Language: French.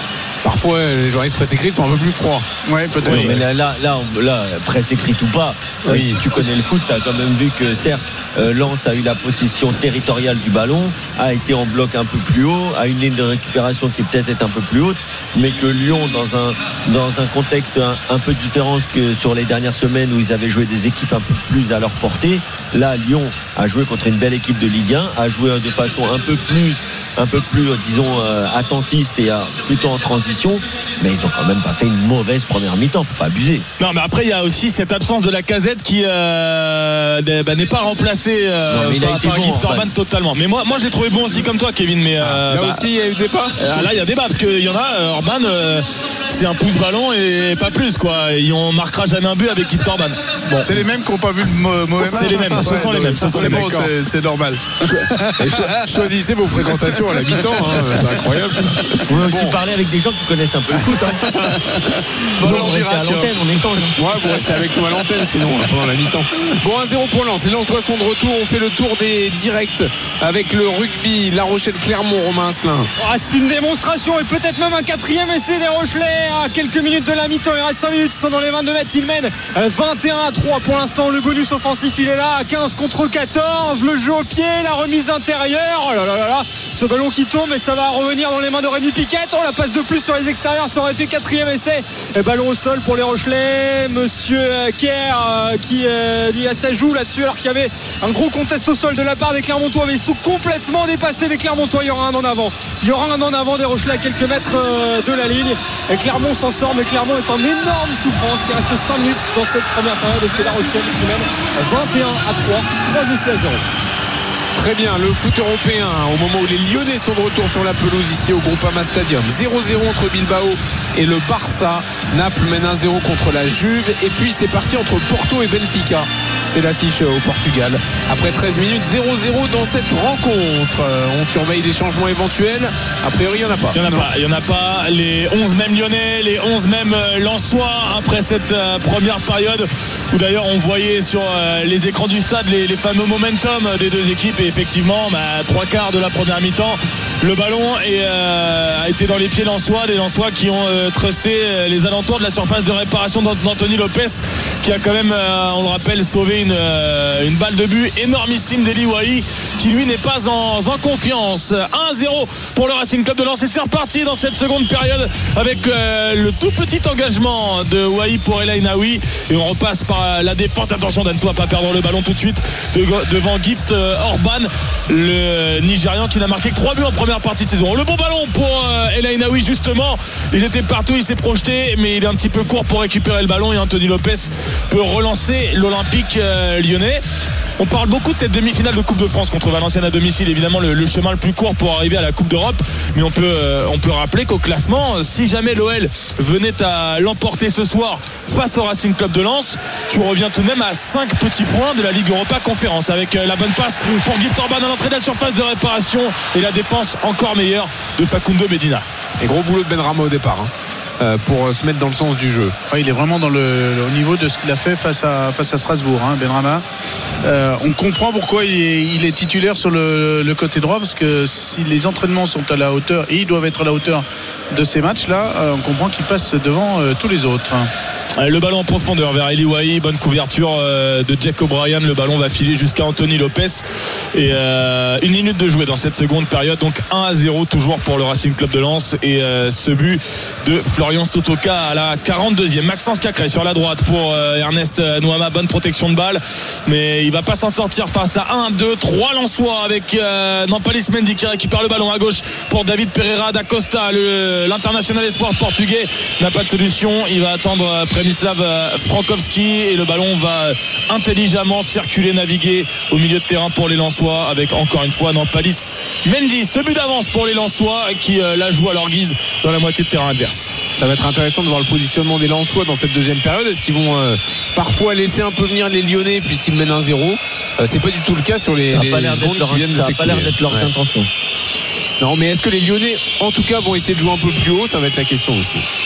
Parfois, les journalistes presse écrite sont un peu plus froids. Ouais, peut-être. Oui, mais là, là, là, on- là, presse écrite ou pas, euh, si tu connais le foot, tu as quand même vu que certes, euh, Lens a eu la possession territoriale du ballon, a été en bloc un peu plus haut, a une ligne de récupération qui peut-être est un peu plus haute, mais que Lyon, dans un, dans un contexte un, un peu différent que sur les dernières semaines où ils avaient joué des équipes un peu plus à leur portée, là, Lyon a joué contre une belle équipe de Ligue 1, a joué de façon un peu plus, un peu plus, euh, disons, euh, attentiste et plutôt en transition, mais ils ont quand même pas fait une mauvaise première mi-temps, faut pas abuser. Non, mais après, il y a aussi cette absence de la casette qui euh, n'est bah, n'est pas remplacée euh, Non, mais par, par bon, Gift Orban. Orban totalement. Mais moi, moi je l'ai trouvé bon aussi comme toi, Kevin. Mais euh, Là bah, aussi, il y a eu euh, là, il y a débat parce qu'il y en a. Orban, euh, c'est un pouce ballon et pas plus quoi. Et on marquera jamais un but avec Gift Orban. Bon. C'est les mêmes qui n'ont pas vu le mauvais match. C'est les mêmes, ce sont les mêmes, C'est bon, normal. Choisissez vos fréquentations à la mi-temps, hein, c'est incroyable. Vous pouvez aussi parler avec des gens qui connaissent un peu le foot. Hein. Bon, on on dira, à l'antenne, on échange. Ouais, vous restez avec nous à l'antenne sinon hein, pendant la mi-temps. Bon, 1-0 pour Lens. Les Lensois sont de retour. On fait le tour des directs avec le rugby. La Rochelle-Clermont, Romain Asselin. Ah, c'est une démonstration et peut-être même un quatrième essai des Rochelais à quelques minutes de la mi-temps. Il reste 5 minutes, ils sont dans les 22 mètres. Ils mènent euh, 21 à 3 pour l'instant. Le bonus offensif, il est là à 15 contre 14. Le jeu au pied, la remise intérieure. Oh là là là là. Ce ballon qui tombe et ça va revenir dans les mains de Rémi Piquet. On la passe de plus sur les extérieurs. Ça aurait fait quatrième essai. Et ballon au sol pour les Rochelais. Monsieur euh, Kerr euh, qui euh, dit à sa joue là-dessus alors qu'il y avait un gros contest au sol de la part des Clermontois. Mais ils sont complètement dépassés les Clermontois. Il y aura un en avant. Il y aura un en avant des Rochelais à quelques mètres euh, de la ligne. Et Clermont s'en sort, mais Clermont est en énorme souffrance. Il reste 5 minutes dans cette première période et c'est La Rochelle qui mène 21 à 3. 3 essais à 0. Très bien, le foot européen, au moment où les Lyonnais sont de retour sur la pelouse ici au Groupama Stadium. 0-0 entre Bilbao et le Barça. Naples mène 1-0 contre la Juve. Et puis c'est parti entre Porto et Benfica. C'est l'affiche au Portugal. Après 13 minutes, 0-0 dans cette rencontre. Euh, On surveille les changements éventuels. A priori, il n'y en a pas. Il n'y en a pas, il y en a pas. Les 11 mêmes Lyonnais, les 11 mêmes euh, Lensois après cette euh, première période où d'ailleurs on voyait sur euh, les écrans du stade les, les fameux momentum des deux équipes et effectivement bah, trois quarts de la première mi-temps le ballon est, euh, a été dans les pieds Lensois, des Lensois qui ont euh, trusté euh, les alentours de la surface de réparation d'Ant- d'Anthony Lopez qui a quand même, euh, on le rappelle, sauvé une, euh, une balle de but énormissime d'Eli Wahi qui lui n'est pas en, confiance. 1-0 pour le Racing Club de Lens et c'est reparti dans cette seconde période avec euh, le tout petit engagement de Wahi pour El Ainaoui et on repasse par euh, la défense. Attention d'Anto à pas perdre le ballon tout de suite de- devant Gift euh, Orban, le Nigérian qui n'a marqué que 3 buts en première partie de saison. Le bon ballon pour euh, El Ainaoui justement. Il était partout, il s'est projeté, mais il est un petit peu court pour récupérer le ballon et Anthony Lopez peut relancer l'Olympique lyonnais. On parle beaucoup de cette demi-finale de Coupe de France contre Valenciennes à domicile, évidemment le, chemin le plus court pour arriver à la Coupe d'Europe. Mais on peut, euh, rappeler qu'au classement, euh, si jamais l'OL venait à l'emporter ce soir face au Racing Club de Lens, tu reviens tout de même à 5 petits points de la Ligue Europa Conférence avec euh, la bonne passe pour Gift Orban à l'entrée de la surface de réparation et la défense encore meilleure de Facundo Medina. Et gros boulot de Benrama au départ. hein, pour euh, se mettre dans le sens du jeu. Il est vraiment dans le, au niveau de ce qu'il a fait face à, face à Strasbourg, hein, Benrama. Euh, on comprend pourquoi il est, titulaire sur le, le côté droit, parce que si les entraînements sont à la hauteur, et ils doivent être à la hauteur de ces matchs-là, euh, on comprend qu'il passe devant euh, tous les autres. Euh, Le ballon en profondeur vers Eli Wahi, bonne couverture euh, de Jack O'Brien. Le ballon va filer jusqu'à Anthony Lopez. Et euh, une minute de jouer dans cette seconde période. Donc 1 à 0 toujours pour le Racing Club de Lens. Et euh, ce but de Florian Sotoka à la 42e. Maxence Cacré sur la droite pour euh, Ernest Nouama. Bonne protection de balle. Mais il va pas s'en sortir face à 1, 2, 3 Lensois avec euh, Nampalis Mendy qui récupère le ballon à gauche pour David Pereira da Costa. L'international espoir portugais n'a pas de solution. Il va attendre euh, Premislav euh, Frankowski et le ballon va intelligemment circuler, naviguer au milieu de terrain pour les Lensois avec encore une fois Nampalis Mendy. Ce but d'avance pour les Lensois qui euh, la jouent à leur guise dans la moitié de terrain adverse. Ça va être intéressant de voir le positionnement des Lensois dans cette deuxième période. Est-ce qu'ils vont euh, parfois laisser un peu venir les Lyonnais puisqu'ils mènent un 0 Euh, C'est pas du tout le cas sur les, Ça les pas l'air secondes d'être leur, qui viennent de ça a pas l'air d'être leur Ouais. intention. Non, mais est-ce que les Lyonnais, en tout cas, vont essayer de jouer un peu plus haut? Ça va être la question aussi.